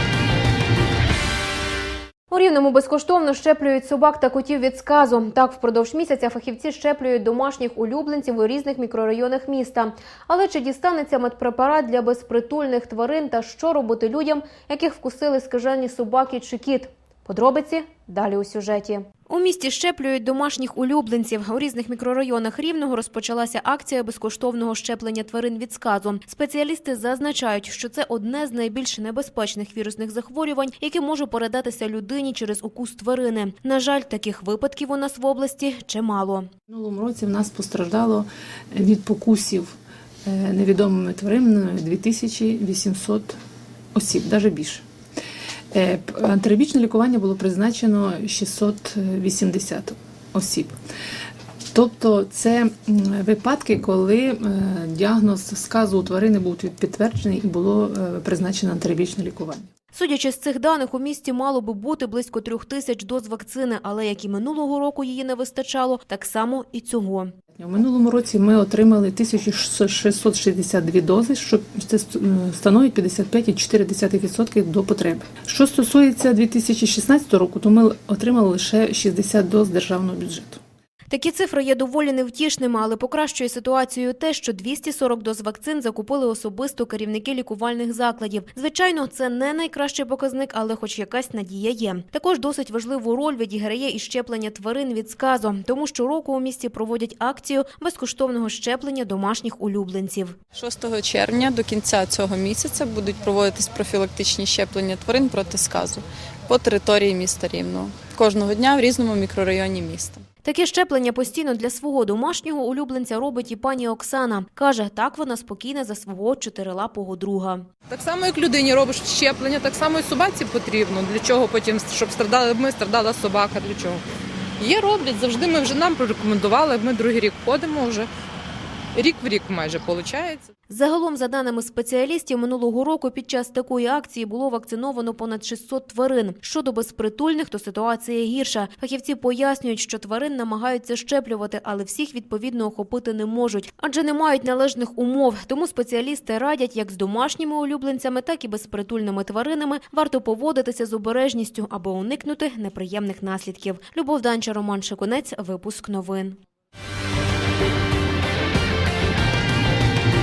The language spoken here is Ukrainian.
У Рівному безкоштовно щеплюють собак та котів від сказу. Так, впродовж місяця фахівці щеплюють домашніх улюбленців у різних мікрорайонах міста. Але чи дістанеться медпрепарат для безпритульних тварин та що робити людям, яких вкусили скажені собаки чи кіт? Подробиці далі у сюжеті. У місті щеплюють домашніх улюбленців. У різних мікрорайонах Рівного розпочалася акція безкоштовного щеплення тварин від сказу. Спеціалісти зазначають, що це одне з найбільш небезпечних вірусних захворювань, яке може передатися людині через укус тварини. На жаль, таких випадків у нас в області чимало. Минулому році в нас постраждало від покусів е, невідомими тваринами 2800 осіб, навіть більше. Е, Антирабічне лікування було призначено 680 осіб. Тобто це випадки, коли е, діагноз сказу у тварини був підтверджений і було е, призначено антирабічне лікування. Судячи з цих даних, у місті мало би бути близько трьох тисяч доз вакцини, але як і минулого року її не вистачало, так само і цього. У минулому році ми отримали 1662 дози, що це ст- становить 55,4% до потреби. Що стосується 2016 року, то ми отримали лише 60 доз державного бюджету. Такі цифри є доволі невтішними, але покращує ситуацію те, що 240 доз вакцин закупили особисто керівники лікувальних закладів. Звичайно, це не найкращий показник, але хоч якась надія є. Також досить важливу роль відіграє і щеплення тварин від сказу, тому що року у місті проводять акцію безкоштовного щеплення домашніх улюбленців. 6 червня до кінця цього місяця будуть проводитись профілактичні щеплення тварин проти сказу по території міста Рівного кожного дня в різному мікрорайоні міста. Таке щеплення постійно для свого домашнього улюбленця робить і пані Оксана. Каже, так вона спокійна за свого чотирилапого друга. Так само, як людині робиш щеплення, так само і собаці потрібно. Для чого потім, щоб страдали ми, страдала собака. Для чого? Є роблять завжди. Ми вже нам прорекомендували. Ми другий рік ходимо вже. Рік в рік майже виходить. Загалом, за даними спеціалістів, минулого року під час такої акції було вакциновано понад 600 тварин. Щодо безпритульних, то ситуація гірша. Фахівці пояснюють, що тварин намагаються щеплювати, але всіх відповідно охопити не можуть, адже не мають належних умов. Тому спеціалісти радять, як з домашніми улюбленцями, так і безпритульними тваринами варто поводитися з обережністю, аби уникнути неприємних наслідків. Любов Данча, Роман Шикунець, випуск новин.